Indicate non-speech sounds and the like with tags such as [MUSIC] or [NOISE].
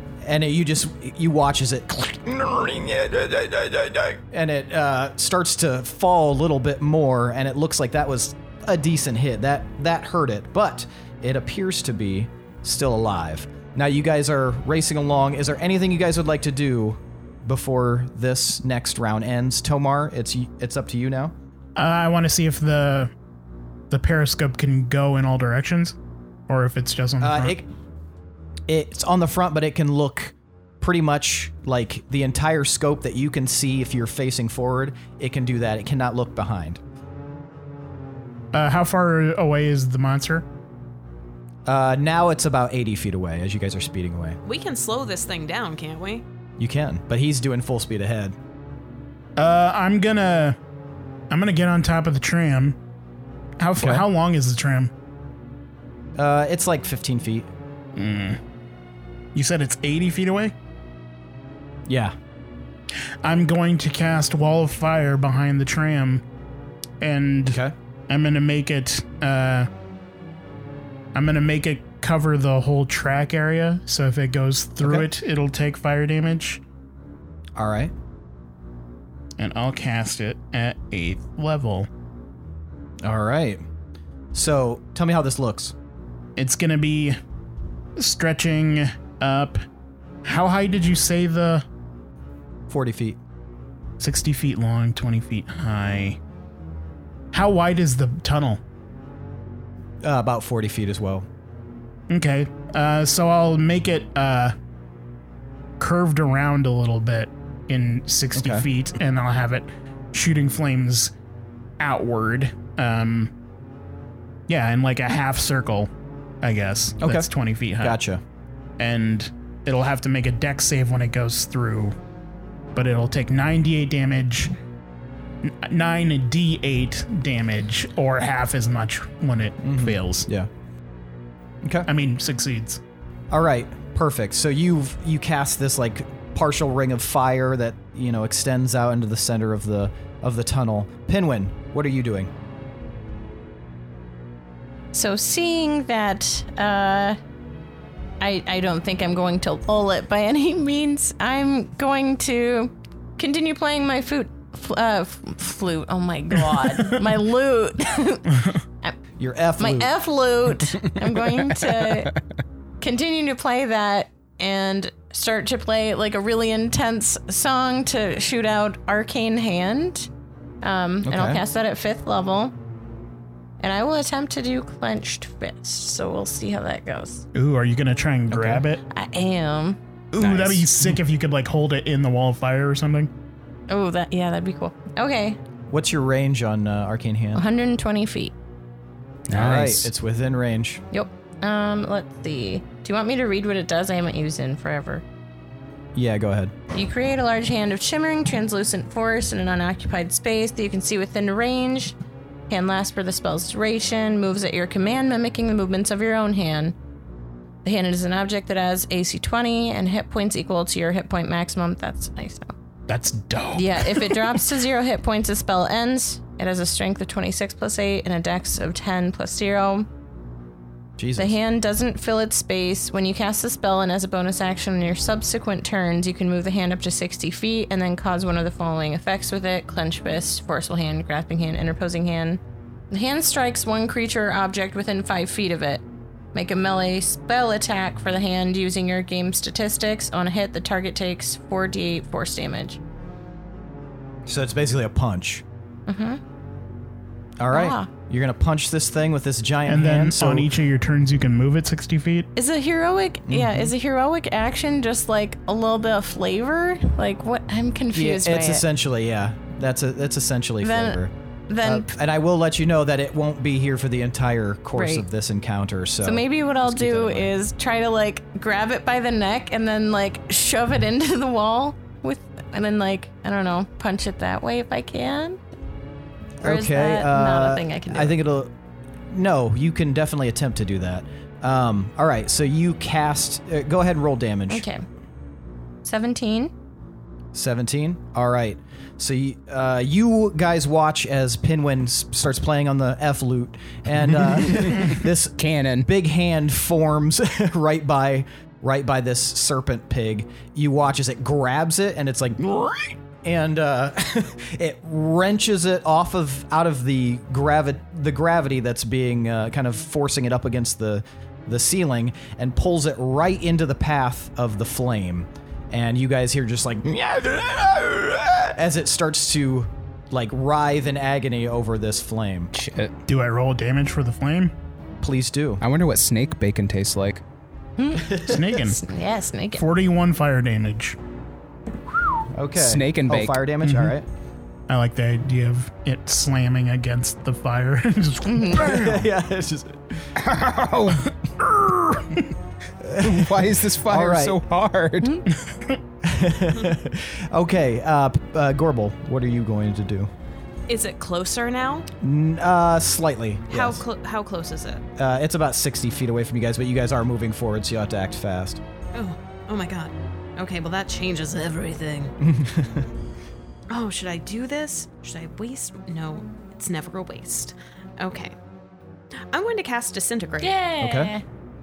And it, you just you watch as it and it uh, starts to fall a little bit more, and it looks like that was a decent hit. That that hurt it, but it appears to be still alive. Now you guys are racing along. Is there anything you guys would like to do before this next round ends? Tomar, it's y- it's up to you now. Uh, I want to see if the the periscope can go in all directions, or if it's just on the Uh, front. it, it's on the front, but it can look pretty much like the entire scope that you can see if you're facing forward. It can do that. It cannot look behind. uh, how far away is the monster? Uh, now it's about 80 feet away as you guys are speeding away. We can slow this thing down, can't we? You can, but he's doing full speed ahead. Uh, I'm gonna I'm gonna get on top of the tram. How f Okay. how long is the tram? Uh, it's like 15 feet. You said it's 80 feet away. Yeah. I'm going to cast Wall of Fire behind the tram, and Okay. I'm gonna make it. Uh, I'm gonna make it cover the whole track area. So if it goes through Okay. it, it'll take fire damage, All right. and I'll cast it at eighth level. All right. So tell me how this looks. It's gonna be stretching up. How high did you say the 40 feet. 60 feet long, 20 feet high? How wide is the tunnel? Uh, about 40 feet as well. Okay. Uh, so I'll make it uh, curved around a little bit in 60 Okay. feet, and I'll have it shooting flames outward. Um, yeah, in like a half circle, I guess. Okay. That's 20 feet high. Gotcha. And it'll have to make a deck save when it goes through, but it'll take 98 damage. n- 9d8 damage, or half as much when it fails. Mm-hmm. Yeah. Okay. I mean, succeeds. All right, perfect. So you've you cast this like partial ring of fire that you know extends out into the center of the of the tunnel. Pinwin, what are you doing? So seeing that uh I I don't think I'm going to lull it by [LAUGHS] any means. I'm going to continue playing my flute f- uh f- flute. Oh my god. my lute. [LAUGHS] Your F. my loop. F lute. I'm going to continue to play that and start to play like a really intense song to shoot out Arcane Hand. Um, And I'll Okay. cast that at fifth level. And I will attempt to do clenched fist. So we'll see how that goes. Ooh, are you gonna try and grab it? I am. Ooh, that'd be sick if you could like hold it in the wall of fire or something. Oh, that yeah, that'd be cool. Okay, What's your range on uh, arcane hand? 120 feet. Oh, All right, Nice. it's within range. Yep. Um, let's see. Do you want me to read what it does? I haven't used it in forever. Yeah, go ahead. You create a large hand of shimmering, translucent force in an unoccupied space that you can see within range. Can last for the spell's duration. Moves at your command, mimicking the movements of your own hand. The hand is an object that has AC 20 and hit points equal to your hit point maximum. That's nice. That's dope. Yeah, if it drops to zero hit points, the spell ends. It has a strength of 26 plus 8 and a dex of 10 plus 0. Jesus. The hand doesn't fill its space. When you cast the spell and as a bonus action on your subsequent turns, you can move the hand up to 60 feet and then cause one of the following effects with it clenched fist, forceful hand, grasping hand, interposing hand. The hand strikes one creature or object within 5 feet of it. Make a melee spell attack for the hand using your game statistics. On a hit, the target takes 4d8 force damage. So it's basically a punch. Mm-hmm. All right. Ah. You're going to punch this thing with this giant And then hand. Oh, So on each of your turns, you can move it 60 feet. Is a heroic yeah, Mm-hmm. is a heroic action just like a little bit of flavor? Like what I'm Yeah, confused it's by it. essentially, yeah. That's a that's essentially Then- flavor. then Uh, and I will let you know that it won't be here for the entire course Right. of this encounter. So, So maybe what I'll Oh, keep that in do mind. is try to like grab it by the neck and then like shove it [LAUGHS] into the wall with and then like I don't know, punch it that way if I can. Or okay, is that not uh, a thing I can do? I think it'll. No, you can definitely attempt to do that. Um, all right, so you cast. Uh, go ahead and roll damage. okay. 17. 17 all right so y- uh, you guys watch as pinwin s- starts playing on the f lute and uh, this Cannon. big hand forms [LAUGHS] right by right by this serpent pig you watch as it grabs it and it's like and uh, [LAUGHS] it wrenches it off of out of the gravi- the gravity that's being uh, kind of forcing it up against the the ceiling and pulls it right into the path of the flame and you guys hear just like [LAUGHS] as it starts to like writhe in agony over this flame Shit. Do I roll damage for the [LAUGHS] flame? please do I wonder what snake bacon tastes like. Snaking. Yeah, snake it. 41 fire damage. okay Snake and oh, bake. Mm-hmm. fire damage all right I like the idea of it slamming against the fire. [LAUGHS] [LAUGHS] Just yeah it's just [LAUGHS] Why is this fire All right. so hard? okay uh, p- uh gorble what are you going to do Is it closer now? N- uh slightly How yes. cl- how close is it? Uh, it's about 60 feet away from you guys, but you guys are moving forward, so you have to act fast. Oh, oh my god. Okay, well that [LAUGHS] changes everything. oh, should I do this? Should I waste? No, it's never a waste. Okay. I'm going to cast disintegrate. Yeah. Okay.